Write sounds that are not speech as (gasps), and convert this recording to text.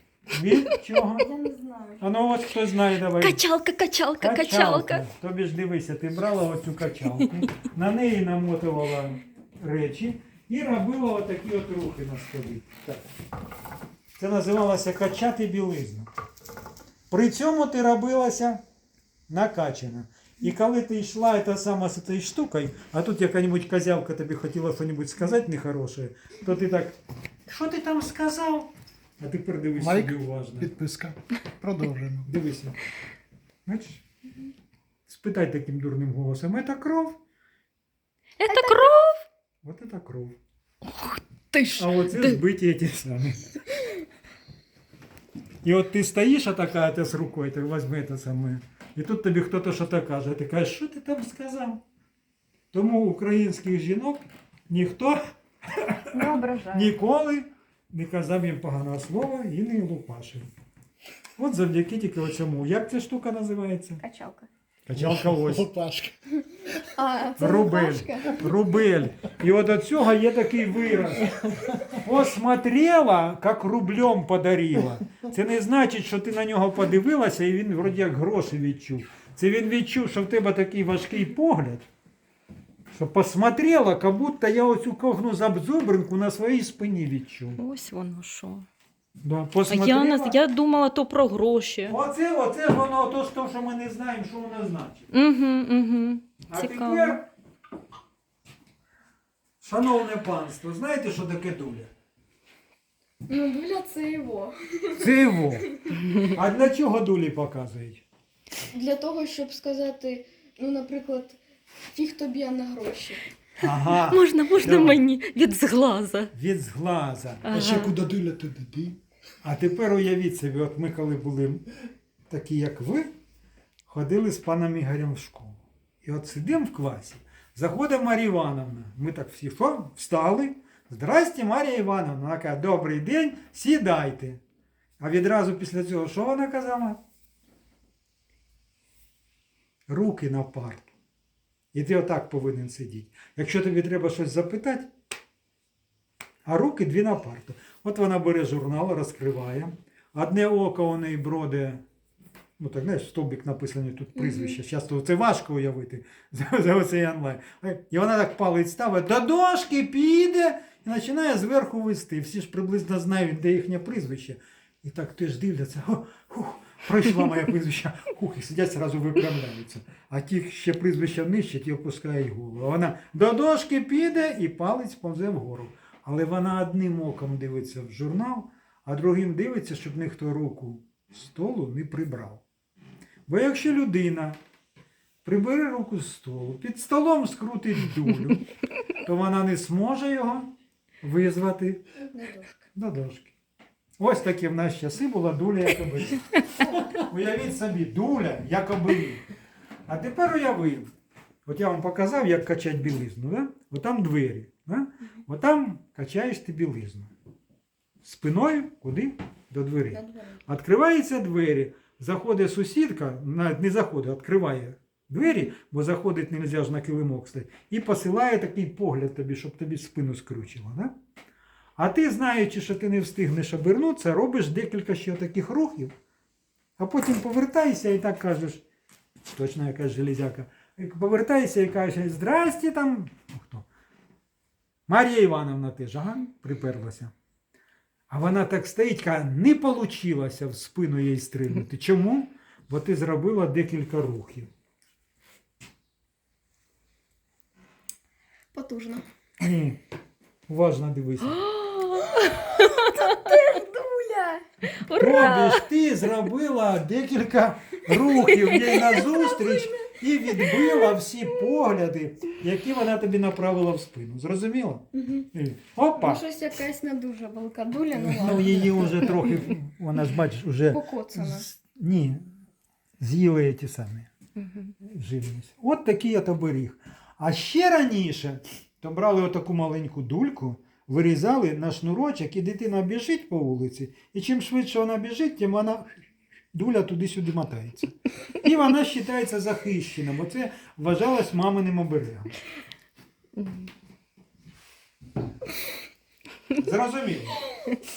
Від чого? Я не знаю. А ну от хто знає, давай. Качалка, качалка, качалка. Тобі ж дивися, ти брала оцю качалку, на неї намотувала речі, І робила отакі от рухи на столі. Це називалося качати білизну. При цьому ти робилася накачана. І коли ти йшла та сама з цією штукою, а тут яка-небудь козявка тобі хотіла щось сказати нехороше, то ти так, що ти там сказав? А ти передивись собі уважно. Підписка. Продовжуємо. (laughs) Дивися. Знаєш? Спитай таким дурним голосом, це кров? Це кров? Вот это кров. Ти ж. А оце Ти- збиті ті самі. І от ти стоїш, а така ти з рукою, ти візьми те саме. І тут тобі хтось щось каже, а ти кажеш, що ти там сказав? Тому українських жінок ніхто Не ніколи не казав їм поганого слова і не лупашив. От завдяки тільки цьому. Як ця штука називається? Качалка. Качалка ось. Лопашка. А, це Рубель. Рубель. І от до цього є такий вираз. Посмотрела, як рублем подарила. Це не значить, що ти на нього подивилася і він вроді як гроші відчув. Це він відчув, що в тебе такий важкий погляд. Що посмотрела, як будто я оцю ковну забзобринку на своїй спині відчув. Ось воно що. Да, А я, не- я думала то про гроші. Оце, оце воно то, що що ми не знаємо, що воно значить. Угу, угу. А Цікаво. тепер, шановне панство, знаєте, що таке дуля? Ну, Дуля це його. Це його. А для чого дулі показують? Для того, щоб сказати, ну, наприклад, фіг тобі а на гроші. Ага. Можна, можна Давай. мені від зглаза. Від зглаза. А ще куди дуля, туди. А тепер уявіть собі, от ми коли були такі, як ви, ходили з паном Ігорем в школу. І от сидимо в класі, заходить Марія Івановна. Ми так всі що? Встали. Здрасте, Марія Івановна. Вона каже, добрий день, сідайте. А відразу після цього, що вона казала? Руки на парту. І ти отак повинен сидіти. Якщо тобі треба щось запитати, а руки дві на парту. От вона бере журнал, розкриває. Одне око у неї броде. Ну так, знаєш, стовбик написаний тут прізвище. Часто це важко уявити (laughs) за, за оцей онлайн. І вона так палець ставить, до дошки піде і починає зверху вести. Всі ж приблизно знають, де їхнє прізвище. І так теж дивляться, о, хух, пройшла моє прізвище, хух, і сидять, зразу виправляються. А ті ще прізвища нижче, ті опускають голову. Вона до дошки піде і палець повзе вгору. Але вона одним оком дивиться в журнал, а другим дивиться, щоб ніхто руку з столу не прибрав. Бо якщо людина прибере руку з столу, під столом скрутить дулю, то вона не зможе його визвати до дошки. Ось таке в наші часи була дуля як оберіг. Уявіть собі, дуля як оберіг. А тепер уявив. От я вам показав, як качати білизну. Да? От там двері. Да? От там качаєш ти білизну. Спиною куди? До дверей. Відкриваються двері, заходить сусідка, навіть не заходить, відкриває двері, бо заходить не можна ж на килимок стати, і посилає такий погляд тобі, щоб тобі спину скручило. Да? А ти, знаючи, що ти не встигнеш обернутися, робиш декілька ще таких рухів, а потім повертаєшся і так кажеш, точно якась железяка, повертаєшся і кажеш, здрасте там. Марія Івановна теж, ага, приперлася. А вона так стоїть, каже, не вийшло в спину їй стрільнути. (laughs) Чому? Бо ти зробила декілька рухів. Потужно. Ні. (clears throat) Уважно дивися. (gasps) Дуля! Ура! Тобі ж ти зробила декілька рухів (laughs) їй назустріч і відбила всі погляди, які вона тобі направила в спину. Зрозуміло? Угу. І Ну, щось якась не дуже велика дуля, ну Ну, ладно. її вже трохи, вона ж бачиш, вже Покоцана. з- ні, з'їли ті самі живність. От такий от оберіг. А ще раніше то брали отаку маленьку дульку, вирізали на шнурочок, і дитина біжить по вулиці, і чим швидше вона біжить, тим вона дуля туди-сюди мотається. І вона вважається захищена, бо це вважалось маминим оберегом. Зрозуміло.